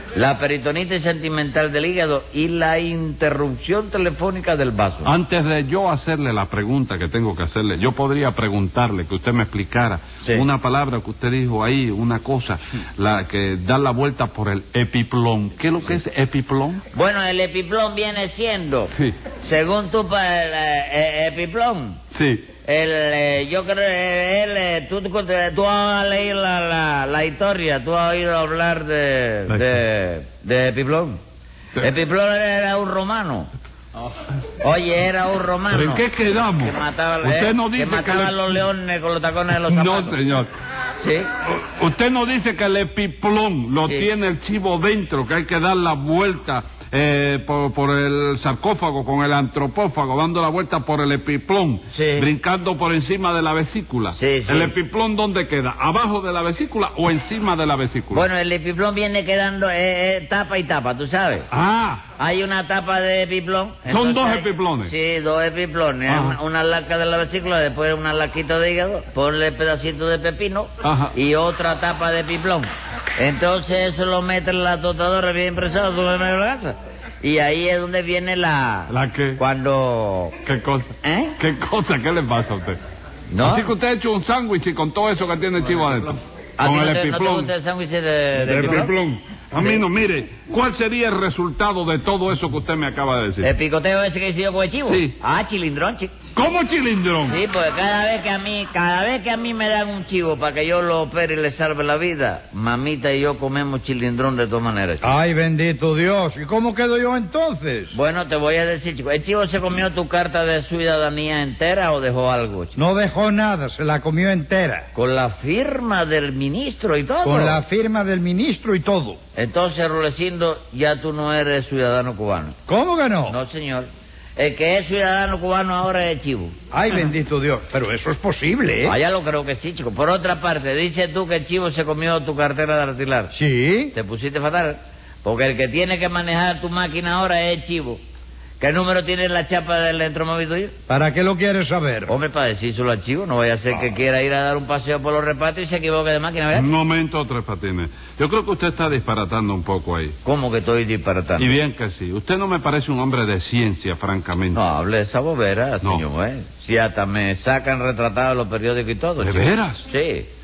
la peritonitis sentimental del hígado y la interrupción telefónica del vaso. Antes de yo hacerle la pregunta que tengo que hacerle, yo podría preguntarle que usted me explicara Sí. una palabra que usted dijo ahí, una cosa, la que da la vuelta por el epiplón. ¿Qué es lo que es epiplón? Bueno, el epiplón viene siendo, Sí. según tú, pa- el eh, eh, epiplón. Sí. El, eh, yo creo, eh, él, eh, tú, tú- tú has leído la, la- la historia, tú has oído hablar de, ¿De de, de Epiplón. De- Epiplón era un romano. Oye, era un romano. Oh. ¿Pero en qué quedamos? Que mataba, Usted eh, no que dice que mataba le- a los leones con los tacones de los No, zapatos. señor. Sí. U- Usted no dice que el epiplón lo Sí. tiene el chivo dentro, que hay que dar la vuelta eh, por, por el sarcófago con el antropófago, dando la vuelta por el epiplón, Sí. brincando por encima de la vesícula. Sí, sí. ¿El epiplón dónde queda? ¿Abajo de la vesícula o encima de la vesícula? Bueno, el Epiplón viene quedando eh, eh, tapa y tapa, tú sabes. Ah, Hay una tapa de epiplón. Son entonces dos hay- epiplones. Sí, dos epiplones. Ajá. Una, una laca de la vesícula, después una laquita de hígado, ponle pedacito de pepino Ajá. y otra tapa de epiplón. Entonces eso lo meten en la tostadora bien presado, tú lo metes en la grasa. Y ahí es donde viene la... ¿la qué? Cuando... ¿Qué cosa? ¿Eh? ¿Qué cosa? ¿Qué le pasa a usted? No. Así que usted ha hecho un sándwich y con todo eso que tiene el chivo adentro. ¿A ti Con no el te- ¿No te epiplón. gusta el sándwich de, de De epiplón? Piplón. A mí no, mire, ¿cuál sería el resultado de todo eso que usted me acaba de decir? ¿El picoteo ese que hice yo con el chivo? Sí. Ah, chilindrón, chico. ¿Cómo chilindrón? Sí, porque cada vez que a mí, cada vez que a mí me dan un chivo para que yo lo opere y le salve la vida, mamita y yo comemos chilindrón de todas maneras. chico. Ay, bendito Dios. ¿Y cómo quedo yo entonces? Bueno, te voy a decir, chico, ¿el chivo se comió tu carta de ciudadanía entera o dejó algo? chico? No dejó nada, se la comió entera. Con la firma del ministro y todo. Con la firma del ministro y todo. Entonces, Rulecindo, ya tú no eres ciudadano cubano. ¿Cómo que no? No, señor. El que es ciudadano cubano ahora es el chivo. Ay, bendito Dios. Pero eso es posible, ¿eh? Allá lo creo que sí, chico. Por otra parte, dices tú que el chivo se comió tu cartera de artilar. Sí. Te pusiste fatal. Porque el que tiene que manejar tu máquina ahora es el chivo. ¿Qué número tiene la chapa del electromovito yo? ¿Para qué lo quieres saber? Hombre, para decir su archivo, no vaya a ser Ah. que quiera ir a dar un paseo por los repatos y se equivoque de máquina, ¿verdad? Un momento, Tres Patines. Yo creo que usted está disparatando un poco ahí. ¿Cómo que estoy disparatando? Y bien que sí. Usted no me parece un hombre de ciencia, francamente. No, hable de esa bobera, No. señor juez. Si hasta me sacan retratado en los periódicos y todo. ¿De chico. veras? pues, Sí.